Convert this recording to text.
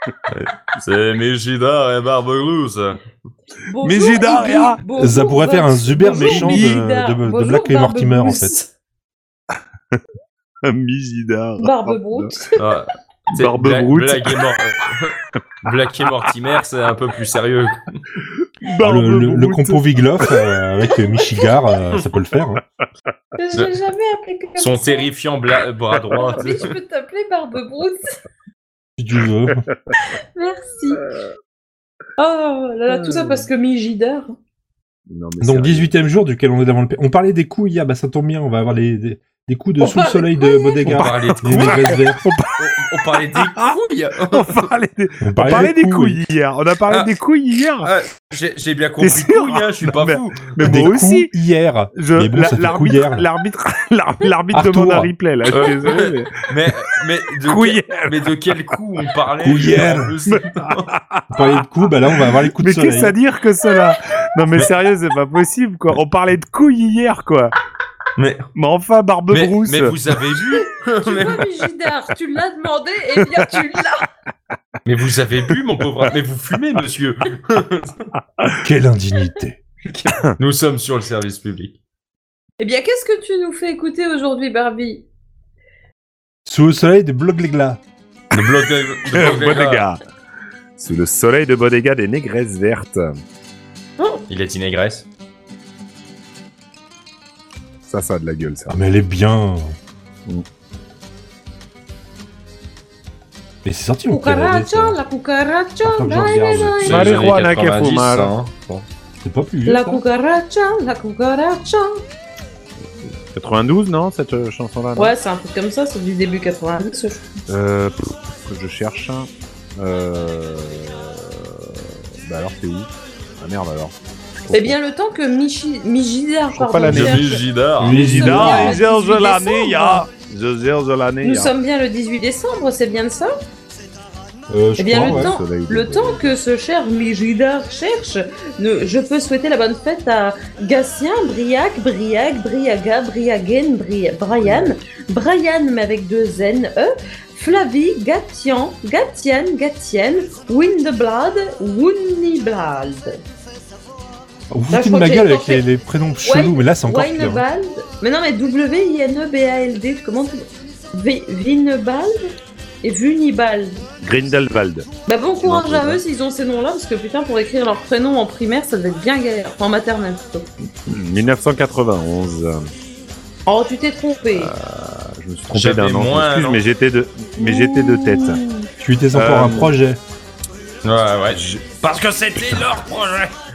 C'est Mégidar et Barbeglousse Bonjour, Mégidar, Iggy. et ah, Bonjour, ça pourrait faire un Vox. Zuber Bonjour, méchant de- Mégidar. de- de Bonjour, Black et Barbe Mortimer, en Brousse. fait. Misidar Barbe Brute. Ouais. C'est Barbe Bla- Brute. Black et Mor- Black et Mortimer, c'est un peu plus sérieux. Barbe Ah, le, le- le Brute. compo Vigloff euh, avec euh, Michigar, euh, ça peut le faire. hein. Je l'ai jamais appelé comme Son ça. terrifiant bla- euh, bras droit. Mais je peux t'appeler Barbe Brute. Si tu veux. Merci. Oh là là, tout Euh. ça parce que Mijidar. Non, mais Donc sérieux. 18e jour du calendrier d'avant le On parlait des coups hier, bah ça tombe bien, on va avoir les, des, des coups de On sous le parle soleil de On Bodega. parlait de Les couilles. négresses vertes. On- On parlait des Ah. couilles. on parlait des, On on parlait des couilles hier. On a parlé Ah. des couilles hier. Ah, J'ai j'ai bien compris sûr couilles, hein, je suis Non, pas mais- fou. Mais Des moi aussi. coups hier. Je, Mais bon, la- ça fait l'arbitre, couillère. l'arbitre, l'ar- l'arbitre Arthur. demande un replay là. Je suis Euh, désolé. mais- Mais, mais, de Couilles. quel, mais de quel coup on parlait Couillère. je sais pas. On parlait de coups, bah là on va avoir les coups Mais de qu'est-ce à soleil. dire que cela Non mais sérieux, c'est pas possible quoi. On parlait de couilles hier quoi. Mais, Mais enfin, Barbe mais, Brousse. mais vous avez vu Tu mais, vois Mijidar, tu l'as demandé, et bien tu l'as. mais vous avez bu, mon pauvre. Mais vous fumez, monsieur. Quelle indignité. Nous sommes sur le service public. Eh bien, qu'est-ce que tu nous fais écouter aujourd'hui, Barbie Sous le soleil de Bloglégla. Le bloc de, Euh, le bloc de- Bodega. Sous le soleil de Bodega des négresses vertes. Il est inégresse. Ça, ça a de la gueule, ça. Ah mais elle est bien. Mm. Mais c'est sorti mon préalable, Cucaracha, ça. la cucaracha, Attends que je la regarde. la, la. C'est- Marijuana fumar. hein, C'est pas plus vieux. La ça. cucaracha, la cucaracha. 92, non, cette euh, chanson-là non Ouais, c'est un truc comme ça, c'est du début 90. je crois. Euh, pff, je cherche. hein. Euh... Bah alors, c'est où Ah merde, alors. Je trouve C'est Eh bien le temps que Michi... Mijidar, crois pas la pardon, même. cherche. Gidard. Les pas. Nous idars. sommes Zidane, bien et le Zerzo 18 l'année, décembre. ya. Je Zerzo l'année, Nous ya. sommes bien le 18 décembre, c'est bien ça Euh, je Eh bien, crois, le ouais. temps- soleil de Le Bodega. temps que ce cher Mijidar cherche, ne- je peux souhaiter la bonne fête à Gatien, Briac, Briac, Briaga, Briagen, Bri- Brian, Brian, mais avec deux N, E, Flavie, Gatian, Gatienne, Gatienne, Windeblad, Wuniblad. Vous vous Là, foutez je de crois ma que gueule j'ai avec les, les prénoms chelous, mais là c'est encore pire. hein. Winebald. Mais non, mais E W-I-N-E-B-A-L-D, comment tu. V- Vinebald et Vunibald. Grindelwald. Bah bon courage Non, à c'est eux s'ils ont ces noms-là, parce que putain, pour écrire leur prénom en primaire, ça devait être bien galère. Enfin, en maternelle plutôt. 1991. euh, Oh, tu t'es trompé. Ah, Je me suis trompé J'avais d'un an, je moins un m'excuse, an. mais j'étais de, mais j'étais de tête. Tu étais encore Euh, un projet. Ouais, ouais. Parce que c'était leur projet.